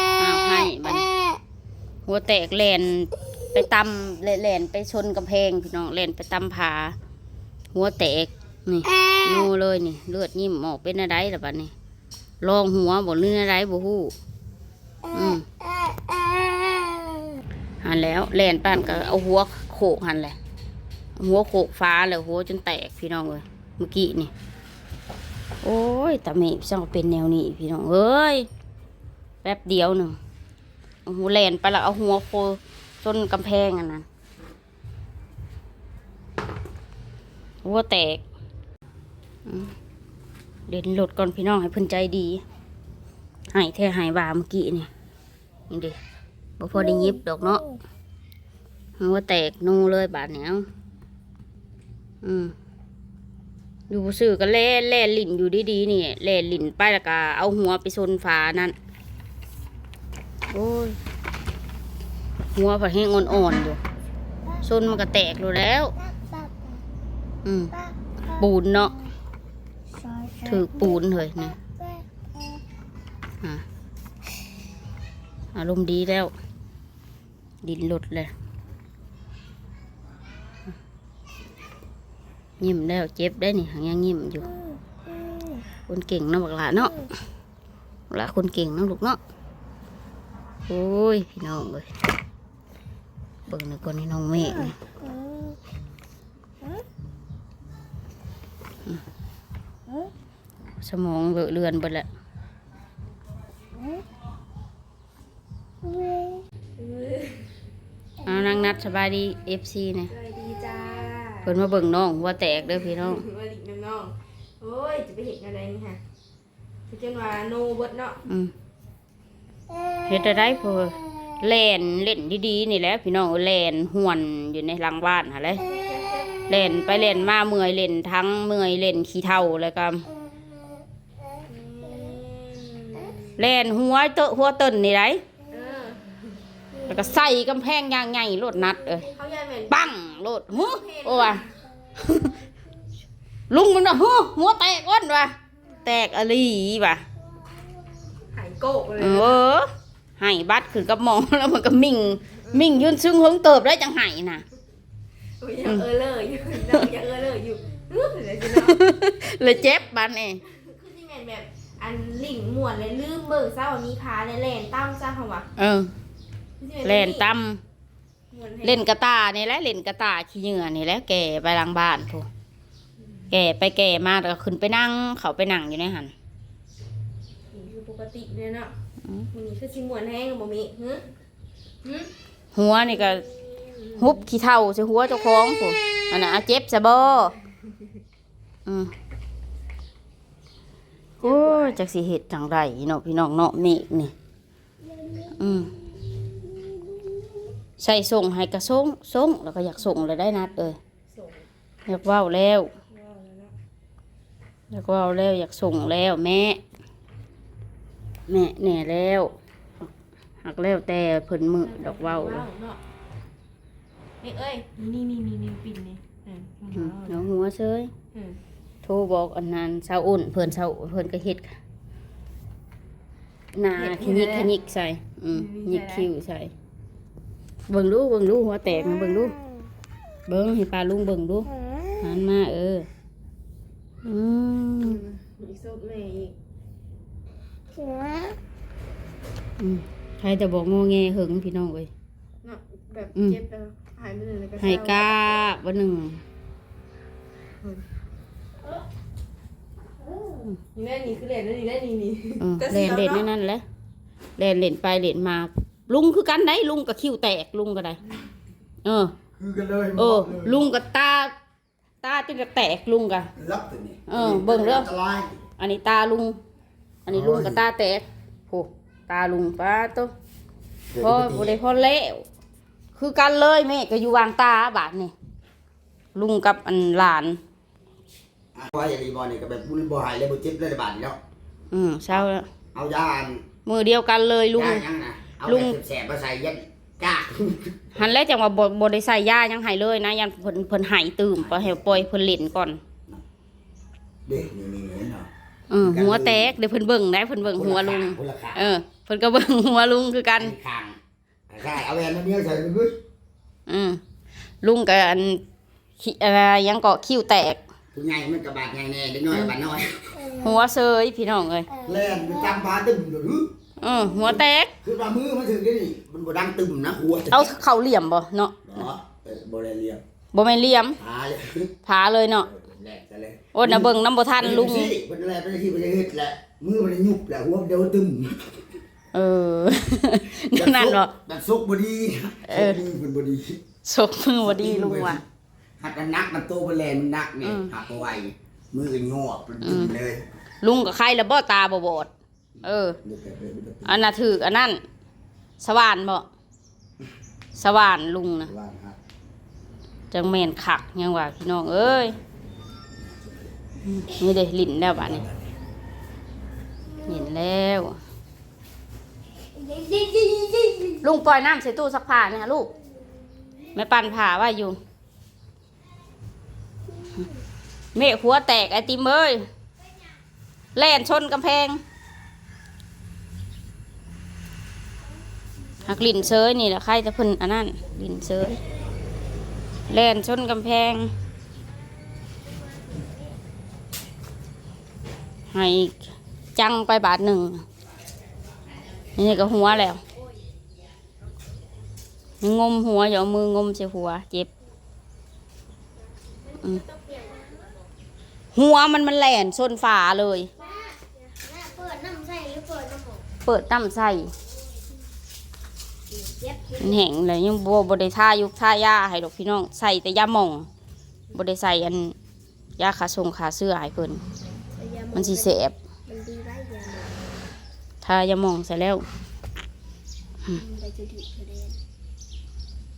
อาให้บัดนหัวแตกแลนไปตำแลนไปชนกำแพงพี่น้องแลนไปตำผาหัวแตกนี่นูเลยนี่ เลือดยิ้มออกเป็นอะไรล่ะบัดนี้ลองหัวบ่เนื้ออะไรบ่ฮู้อืมหันแล้วแลนป้านก็เอาหัวโขกหันแหละหัวโขกฟ้าเลยหัวจนแตกพี่น้องเลยเมื่อกี้นี่ โอ้ยตาเมฆช่างเป็นแนวนี้พี่น้องเอ้ย แป๊บเดียวหนึ่งหัวแลนไปล้วเอาหัวโคจนกำแพงอันนั้นหัวแตก เด่นหลดก่อนพี่น้องให้เพิ่นใจดี หายแท้หายบาเมื่อกี้นี่นี่ดิบ่พอได้ยิบดอกเนาะหัวแตกนูเลยบาดเนี้ยอืม อยู่ซื่อก็แล่แล่ลิ่นอยู่ดีๆนี่แล่ลิ่นไปแล้วก็เอาหัวไปชนฝานั่นโอ้ยหัวผัดแห้งอ่อนๆอยู่ชนมันก็แตกอยู่แล้ว อืมปูนเนาะถือปูนเลยนี่อะอารมณ์ดีแล้ว ดินหลุดเลย ยิ้มแล้วเจ็บได้นี่ยังยิ้มอยู่ คนเก่งเนาะบักหลาเนาะหลาคนเก่งเนาะลูกเนาะโอ้ยพี่น้องเลยเบิ่งในก่อนนี่น้องเมฆนี่สมองเบอะเลือนไปแล้วเอานางนัดสบายดีเอฟซีเนี่ย พิ่นมาเบิ่งน้องหัวแตกเด้อพี่น้องสวัสดีน้องๆโอ้ยจะไปเห็นอะไรนี่ฮะจะจนว่าโนเบิดเนาะอืมเฮ็ดได้พอแล่นเล่นดีๆนี่แหละพี่น้องแล่นหวนอยู่ในหลังบ้านหาเลยเล่นไปเล่นมาเมื่อยเล่นทั้งเมื่อยเล่นขี้เท่าแล้วก็เล่นหัวเตอะหัวเต้นนี่ไรเออ แล้วก็ใส่กำแพงอย่างใหญ่โลดนัดเอ้ยเขาใหญ่เหมือนปังโลดหัวโอ้ว่ะลุงมันว่าหัวหัวแตกอ้นว่ะแตกอะไรว่ะหายโกกเลยเออให้บัตรขึ้นกับหมอแล้วมันก็มิ่ง มิ่งยืนซึ่งหงเติบได้จังไห้น่ะโอ้ยยังเออเลยอยู่น้องยังเออเลยอยู่อื้อเดี๋ยวจะเนาะเลยเจ็บบันเองคือที่แม่นแบบอันลิ่งม่วนเลยลืมเบิ่งซะว่ามีพาในแลนตั้มซะเขาวะเออคือที่ม่ เล่นตม่วนำเล่นกระตานี่แหละเล่นกระตาขี้เหงื่อนี่แหละแก่ไปหลังบ้านพูแก่ไปแก่มาแล้วก็ขึ้นไปนั่ง เขาไปนั่งอยู่ในหันนี่คือปกติเลยเนาะอืมวันนี้คือสิม่วนแห้งบ่มีฮึฮึหัวนี่ก็ฮุบขี้เท่าใส่หัวเจ้าของพูอันน่ะเอาเจ็บซะบ่อืมโอ้ยจักสิเฮ็ดจังไรเนาะพี่น้องเนาะเมฆนี่อืม ใส่ส่งให้กระส่งส่งแล้วก็อยากส่งเลยได้นัดเลยส่งอยากเว้าแล้วว้าวแล้วเนาะอยากเว้าแล้วอยากส่งแล้วแม่แม่แน่แล้วหักแล้วแต่เพิ่นมือดอกเว้าเนาะนี่เอ้ยนี่นี่นี่นี่ปิ่นนี่อืมอืมเอาหัวเซยอืมโทรบอกอันนั้นชาวอุ่นเพิ่นชาวเพิ่นก็เฮ็ดค่ะหนาขยิกขยิกใส่อืมหยิกคิ้วใส่ เบิ่งดูเบิ่งดูหัวแตกนะเบิ่งดูเบิ่งให้ปลาลุงเบิ่งดูหันมาเอออืมอีกซุปแม่อีกอืมใครแต่บอกโงแงหึงพี่น้องเอ้ยเนาะแบบอืมเจ็บแล้วหายไปเลยแล้วก็ให้กล้าวันหนึ่งนี่แน่นี่คือเหรียญนี่แน่นี่นี่เออเล่นเล่นนั่นนั่นแหละเล่นเล่นไปเล่นมา ลุงคือกันได้ลุงกับคิ้วแตกลุงก็ได้ เออ คือกันเลยเออหมดยลุงกับตา ตาจนจะแตกลุงกะรับตัวนี้เออ เบิ่งเด้อนตรายอันนี้ตาลุง อันนี้ลุงกับตาแตกโหตาลุงป้าตัวพอบ่ได้พอแล้วคือกันเลยแม่ก็อยู่วางตาบาดนี่ลุงกับอันหลานอะว่าอย่างนี้บอลนี่ก็แบบบุญบ่หายเลยบ่เจ็บเลยบาดนี้แล้วอืมเช้าแล้วเอายาอันมือเดียวกันเลยลุงยายังนะเอา ลุงแบบแสบๆมาใส่ยันจ้าหันแล้วจังว่าบ่บ่ได้ใส่ยายังให้เลยนะยันเพิ่นเพิ่นใหายตื่มไปให้ปล่อยเพิ่นเล่นก่อนเด็กนี่นี่เห็นเหรอเออหัวแตกเดี๋ยวเพิ่นเบิ่งได้เพิ่นเบิ่งหัวลุง คนละขาเออเพิ่นก็เบิ่งหัวลุงคือกันคางใช่เอาแหวนมาเดียวใส่ไปบึ้ดอืมลุงกับอันขี้อะไรยังเกาะคิ้วแตก ผู้ใหญ่มันกระบาดใหญ่แน่เด็กน้อยกระบาดน้อยหัวเซยพี่น้องเอ้ย แล่นไปจำพาตึมเดี๋ยวนี้ เออหัวแตก คือว่ามือมันถึงได้นี่มันบ่ดังตึมนะหัวจะเอาเข่าเหลี่ยมบ่เนาะเนาะเออบ่ได้เรียบบ่แม่นเหลี่ยมหาเลยผาเลยเนาะแหลกกันเลยโอ้น่ะเบิ่งน้ำบ่ทันลุงสิมันแหลกไปที่มันจะเฮ็ดแหละมือมันยุบแหละหัวมันเดียวตึมเออนั่นบ่แบบซุกบ่ดีเออซุกมือมันบ่ดีศกมือบ่ดีลุงว่ะหักกันนักมันโตมันแลมันนักนี่อืมหักเอาไว้มือก็งอบมันตึมเลย ลุงกับใครแล้วบ่ตาบ่บอด เออ อันน่ะถืออันนั้นสว่านบ่สว่านลุงนะว่าครับจังแม่นคักยังว่าพี่น้องเอ้ยอืมนี่เด้ลิ้นแล้วบัดนี้เห็นแล้วลุงปล่อยน้ำใส่ตู้ซักผ้าเนี่ยลูกแม่ปันผ้าไว่าอยู่เมฆหัวแตกไอติมเอ้ยแล่นชนกำแพง หักลิ่นเซยนี่แหละใครจะพึ่นอันนั้นลิ่นเซยแล่นชนกำแพงให้จังไปบาทหนึ่งนี่ก็หัวแล้วยังงมหัวอย่าเอามืองมใส่หัว เจ็บอืมหัวมันมันแหลนส้นฝาเลย เปิดน้ำใส่หรือเปิดน้ำหอมเปิดน้ำใส่เย็บ มันแห้งเลยยังบัวบได้ท่ายุกท่ายาให้ดอกพี่น้องใส่แต่ยาหม่องบได้ใส่อันยาขาทรงขาเสื้อให้เพิ่นมันสิเสบมันดีไว้ยาทายาหม่องใส่แล้วมันไปจุดจุดเดน